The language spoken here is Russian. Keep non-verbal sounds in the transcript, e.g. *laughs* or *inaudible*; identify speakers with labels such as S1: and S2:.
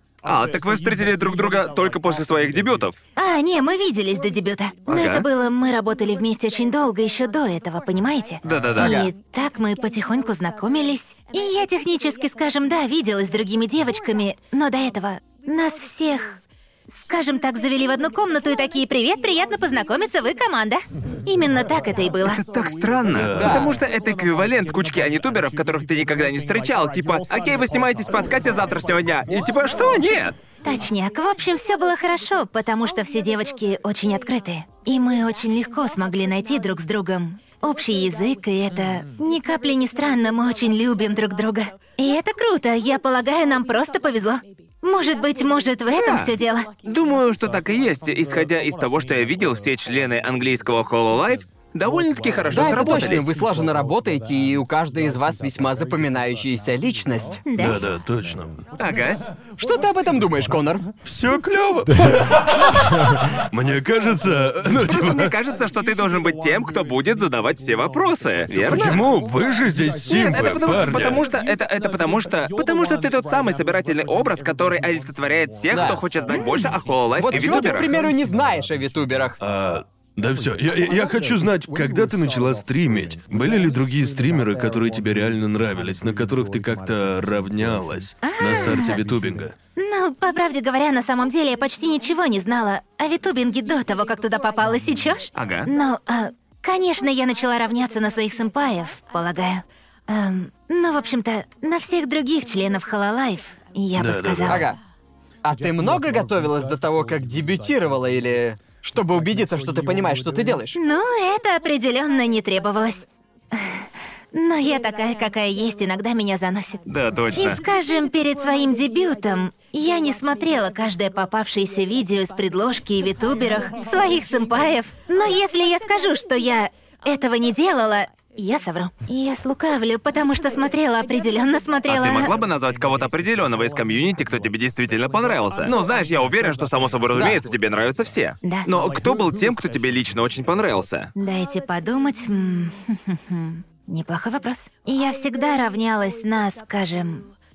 S1: А, так вы встретили друг друга только после своих дебютов.
S2: А, не, мы виделись до дебюта. Но
S1: Ага.
S2: это было, мы работали вместе очень долго, еще до этого, понимаете?
S1: Да-да-да.
S2: И
S1: Ага.
S2: так мы потихоньку знакомились. И я технически, скажем, да, виделась с другими девочками, но до этого нас всех, скажем так, завели в одну комнату и такие «Привет, приятно познакомиться, вы команда». Именно так это и было.
S1: Это так странно. Потому что это эквивалент кучки анитуберов, которых ты никогда не встречал. Типа, окей, вы снимаетесь в подкате с завтрашнего дня. И типа, что? Нет.
S2: Точняк. В общем, все было хорошо, потому что все девочки очень открытые. И мы очень легко смогли найти друг с другом общий язык, и это ни капли не странно, мы очень любим друг друга. И это круто, я полагаю, нам просто повезло. Может быть, может, в этом все дело.
S1: Думаю, что так и есть. Исходя из того, что я видел, все члены английского Hololive довольно-таки хорошо
S3: Да, это точно,
S1: сработались.
S3: вы слаженно работаете, и у каждой из вас весьма запоминающаяся личность.
S2: Да.
S4: Да-да, точно.
S1: Ага.
S3: Что ты об этом думаешь, Конор?
S4: Все клево. *laughs* Мне кажется, ну
S1: Просто
S4: типа.
S1: мне кажется, что ты должен быть тем, кто будет задавать все вопросы, верно?
S4: Почему вы же здесь
S1: Нет,
S4: симпы,
S1: это потому,
S4: парни?
S1: потому что это это потому что потому что ты тот самый собирательный образ, который олицетворяет всех,
S3: Да.
S1: кто хочет знать больше о Hololive
S3: Вот
S1: и
S3: чего ты, к
S1: витуберах.
S3: примеру, не знаешь о витуберах?
S4: Э, А, да все. Я, я- я хочу знать, когда ты начала стримить? Были ли другие стримеры, которые тебе реально нравились, на которых ты как-то равнялась на старте витубинга?
S2: Ну, по правде говоря, на самом деле я почти ничего не знала о витубинге до того, как туда попала сейчас.
S1: Ага.
S2: Но, а, конечно, я начала равняться на своих сэмпаев, полагаю. Эм, ну, в общем-то, на всех других членов Хололайф, я бы
S4: Да-да-да.
S2: сказала.
S3: Ага. А ты много готовилась до того, как дебютировала, или... Чтобы убедиться, что ты понимаешь, что ты делаешь?
S2: Ну, это определенно не требовалось. Но я такая, какая есть, иногда меня заносит.
S1: Да,
S2: И,
S1: точно. А
S2: скажем, перед своим дебютом я не смотрела каждое попавшееся видео с предложки и витуберах своих сэмпаев. Но если я скажу, что я этого не делала, я совру. Я слукавлю, потому что смотрела, определенно
S1: А
S2: смотрела.
S1: ты могла бы назвать кого-то определенного из комьюнити, кто тебе действительно понравился? Ну, знаешь, я уверен, что само собой разумеется, тебе нравятся все.
S2: Да.
S1: Но кто был тем, кто тебе лично очень понравился?
S2: Дайте подумать. М, *laughs* хм-хм-хм. Неплохой вопрос. Я всегда равнялась на, скажем,